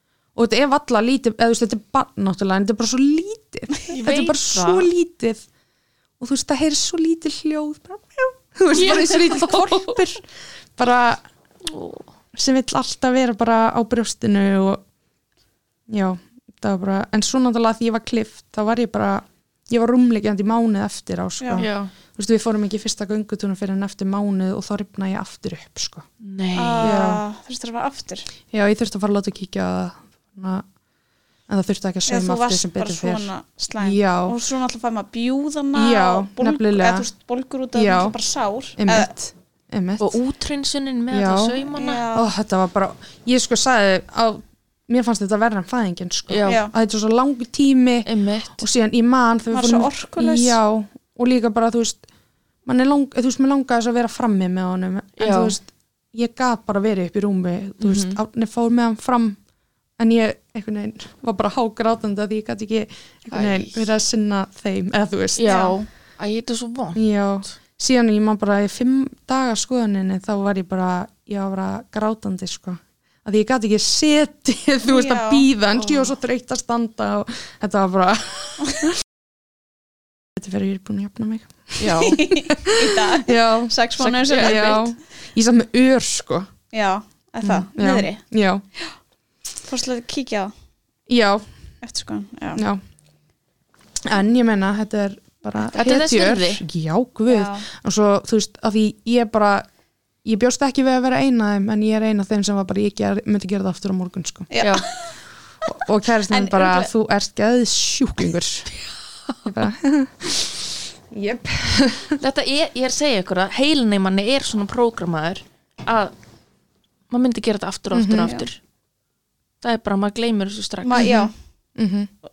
og þetta er valla lítið, eða þú veist þetta er barn náttúrulega en þetta er bara svo lítið þetta er veit bara það. svo lítið og þú veist það heyrir svo lítið hljóð bara, mjá, þú veist bara þessu lítið korpur bara sem vill alltaf vera bara á brjóstinu og já, það var bara en svo náttúrulega því ég var klift þá var ég bara, ég var rúmlegjandi mánuð eftir á sko, Já. já, þú veist við fórum ekki í fyrsta göngutúna fyrir en eftir mánuð og þá ripna ég aftur upp sko nei Ah, þurfti að fara aftur Já, ég þurfti að fara að láta kíkja á það, svona, en það þurfti ekki að Eða segja þú aftur varst sem bara betur fyrr. svona slæm Já. og svona alltaf fæði maður bjúðana Já, og bólgur, nefnilega. eða þú veist bólgur út af Já. náttúrulega bara sár Einmitt, eh, einmitt. og útrinsunin með Já. það saumana Já. Ó, þetta var bara, ég sko sagði á, mér fannst þetta verra en fæðingin, sko. Já. Já. Að þetta var svo langur tími einmitt, og síðan í mann þegar Maður er við svo fórum. orkulaus. Já, og líka bara, þú veist, mann er lang, þú veist, mér langaði þess að vera frammi með honum, en Já. þú veist, ég gaf bara verið upp í rúmi, þú veist, Mhm. átni fór með hann fram, en ég, einhvern veginn, var bara hágrátandi að því ég gæti ekki, einhvern veginn, Æ. verið að sinna þeim, eða þú veist. já að ég þetta er svo von Já, síðan ég maður bara í fimm daga skoðuninni þá var ég bara, ég var bara grátandi sko. Að því ég gæti ekki setið, þú veist, Já. að býða en ég var svo þreytt að standa og þetta var bara... þetta verður ég er búin að jafna mig. já, í dag Já, sex mánuðir sem já. Ég er samt með ör sko. já, eða það, Mm, Já. niðri Já, fórstulega kíkja á já, eftir sko já. já. En ég meina, þetta er bara... Þetta er þess hetjur. virði. Já, guð. Já. og svo þú veist að því ég bara ég bjóst ekki við að vera eina af þeim en ég er eina af þeim sem var bara ég ger, myndi gera það aftur á morgun sko Já. já. og, og kæristinn En minn bara örugglega- þú ert geðið sjúklingur ég bara yep. Þetta er, ég er að segja ykkur að heilinni manni er svona prógramaður að maður myndi gera þetta aftur og aftur og Mhm. aftur. Það er bara að maður gleymir þessu strax. Ma, já, mm -hmm.